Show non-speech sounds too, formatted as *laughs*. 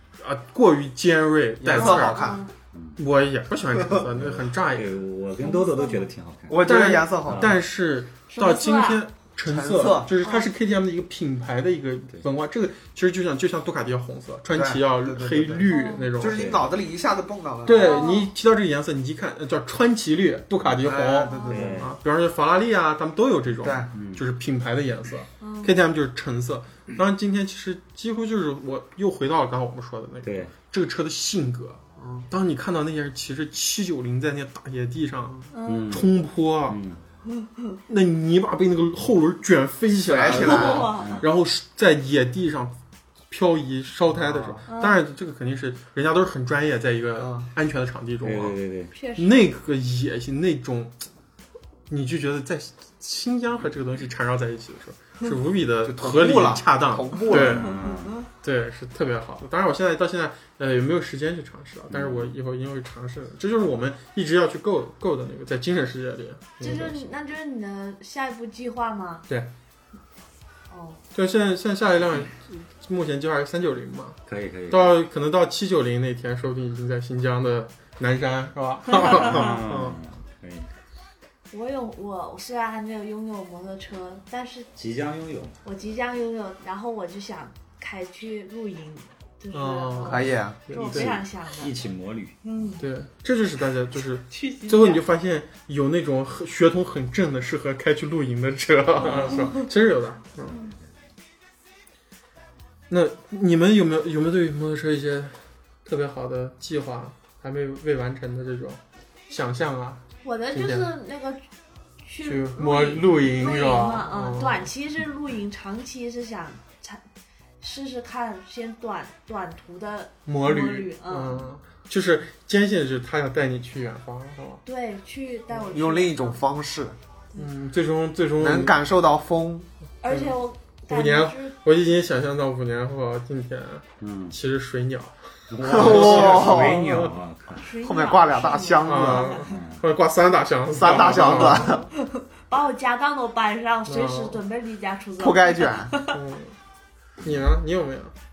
啊，过于尖锐带颜刺色好儿。嗯看，我也不喜欢颜色，哎那很扎眼。对我跟豆豆都觉得挺好看的。我觉得颜色好看，但是什到么今色啊啊天，橙啊橙色就是它是 KTM 的一个品牌的一个文化。这个其实就像就像杜卡迪要红色，川崎要对对对黑对绿哦那种。就是你脑子里一下子蹦到了，对哦你提到这个颜色，你一看呃叫川崎绿、杜卡迪红哎啊，对对对比方说法拉利啊，他们都有这种对，嗯，就是品牌的颜色。嗯 KTM 就是橙色。当然，今天其实几乎就是我又回到了刚才我们说的那个对，这个车的性格。嗯当你看到那些人骑着七九零在那大野地上嗯冲坡，啊嗯，那泥巴被那个后轮卷飞起来甩起来了，哇，然后是在野地上漂移烧胎的时候，嗯当然这个肯定是人家都是很专业，在一个嗯安全的场地中对啊对，对对，确实，那个野性那种，你就觉得在新疆和这个东西缠绕在一起的时候，是无比的嗯就同合理步了恰当，同步对了，嗯对是特别好的。当然，我现在到现在呃也没有时间去尝试啊，但是嗯我以后一定会尝试的。这就是我们一直要去够够的那个在精神世界里，这就是你那就是你的下一步计划吗？对。哦，就现在现在下一辆，目前计划是三九零嘛，可以可以，到可能到七九零那天，说不定已经在新疆的南山是吧？ *laughs* 嗯，可以，我有我虽然还没有拥有摩托车，但是即将拥有，我即将拥有，然后我就想开去露营，就是、哦可以，这我一非起常想的，一起摩旅，嗯，对，这就是大家就是去新疆最后你就发现有那种很血统很正的适合开去露营的车，是吧？其实有的，嗯。那你们有没有有没有对摩托车一些特别好的计划，还没有未完成的这种想象啊？我的就是那个去去摸露营露是营嘛吧，？嗯，嗯短期是露营，长期是想尝试试看，先短短途的摩摩旅旅，嗯就是坚信是他要带你去远方，是吧？对去带我去用另一种，方式嗯，最终最终能感受到风，而且我五感年觉就是我已经想象到五年后今天嗯，骑着水鸟，水鸟啊，靠哇水鸟后面挂俩大箱啊子，或者挂三大箱，嗯三大箱子，把我家当都搬上，随时嗯准备离家出走。 *laughs* 铺盖卷，嗯，你呢？你有没有？